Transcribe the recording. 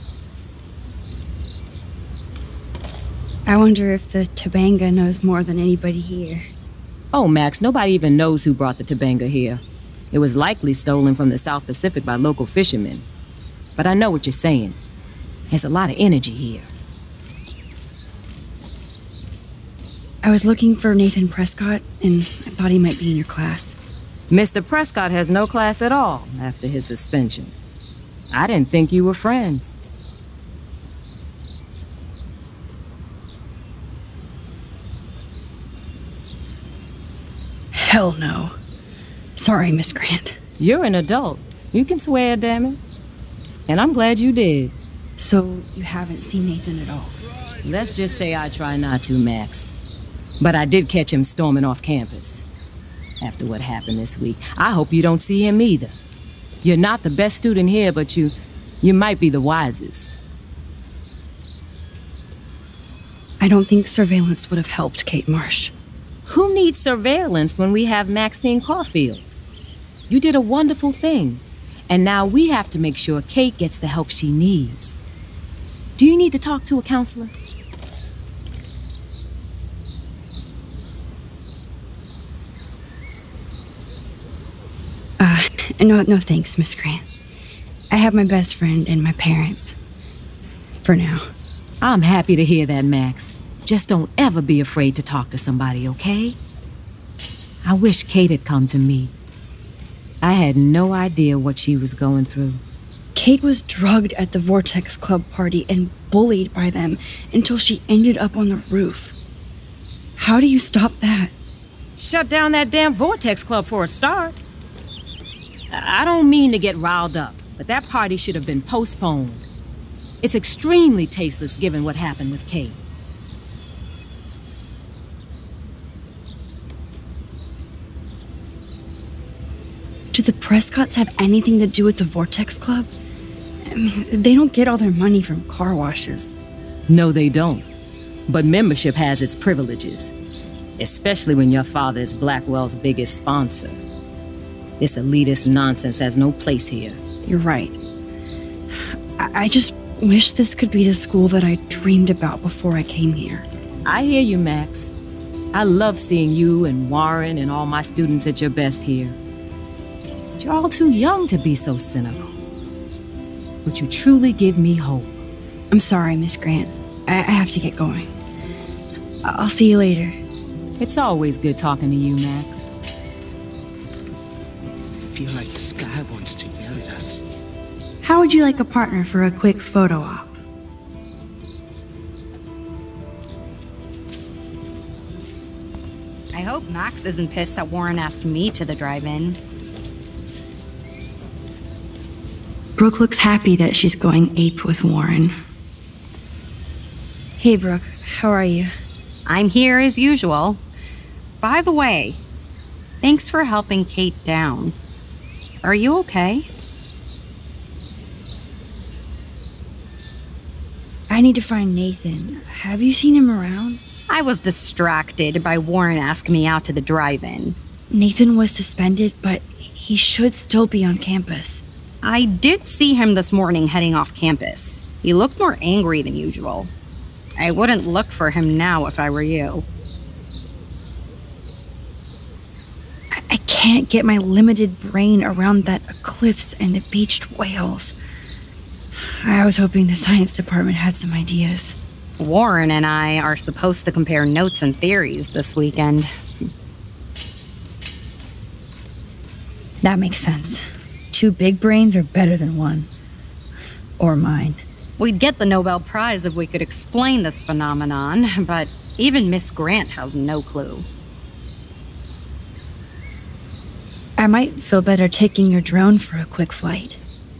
I wonder if the Tobanga knows more than anybody here. Oh, Max, nobody even knows who brought the Tobanga here. It was likely stolen from the South Pacific by local fishermen. But I know what you're saying. There's a lot of energy here. I was looking for Nathan Prescott, and I thought he might be in your class. Mr. Prescott has no class at all after his suspension. I didn't think you were friends. Hell no. Sorry, Miss Grant. You're an adult. You can swear, damn it. And I'm glad you did. So, you haven't seen Nathan at all? Let's just say I try not to, Max. But I did catch him storming off campus. After what happened this week, I hope you don't see him either. You're not the best student here, but you you might be the wisest. I don't think surveillance would have helped Kate Marsh. Who needs surveillance when we have Maxine Caulfield? You did a wonderful thing, and now we have to make sure Kate gets the help she needs. Do you need to talk to a counselor? Uh, no, no thanks, Miss Grant. I have my best friend and my parents. For now. I'm happy to hear that, Max. Just don't ever be afraid to talk to somebody, okay? I wish Kate had come to me. I had no idea what she was going through. Kate was drugged at the Vortex Club party and bullied by them until she ended up on the roof. How do you stop that? Shut down that damn Vortex Club for a start. I don't mean to get riled up, but that party should have been postponed. It's extremely tasteless given what happened with Kate. Do the Prescotts have anything to do with the Vortex Club? I mean, they don't get all their money from car washes. No, they don't. But membership has its privileges, especially when your father is Blackwell's biggest sponsor. This elitist nonsense has no place here. You're right. I, I just wish this could be the school that I dreamed about before I came here. I hear you, Max. I love seeing you and Warren and all my students at your best here. But you're all too young to be so cynical. But you truly give me hope. I'm sorry, Miss Grant. I, I have to get going. I- I'll see you later. It's always good talking to you, Max. I feel like the sky wants to yell at us. How would you like a partner for a quick photo op? I hope Max isn't pissed that Warren asked me to the drive-in. Brooke looks happy that she's going ape with Warren. Hey, Brooke, how are you? I'm here as usual. By the way, thanks for helping Kate down. Are you okay? I need to find Nathan. Have you seen him around? I was distracted by Warren asking me out to the drive-in. Nathan was suspended, but he should still be on campus. I did see him this morning heading off campus. He looked more angry than usual. I wouldn't look for him now if I were you. I, I can't get my limited brain around that eclipse and the beached whales. I was hoping the science department had some ideas. Warren and I are supposed to compare notes and theories this weekend. That makes sense. Two big brains are better than one. Or mine. We'd get the Nobel Prize if we could explain this phenomenon, but even Miss Grant has no clue. I might feel better taking your drone for a quick flight.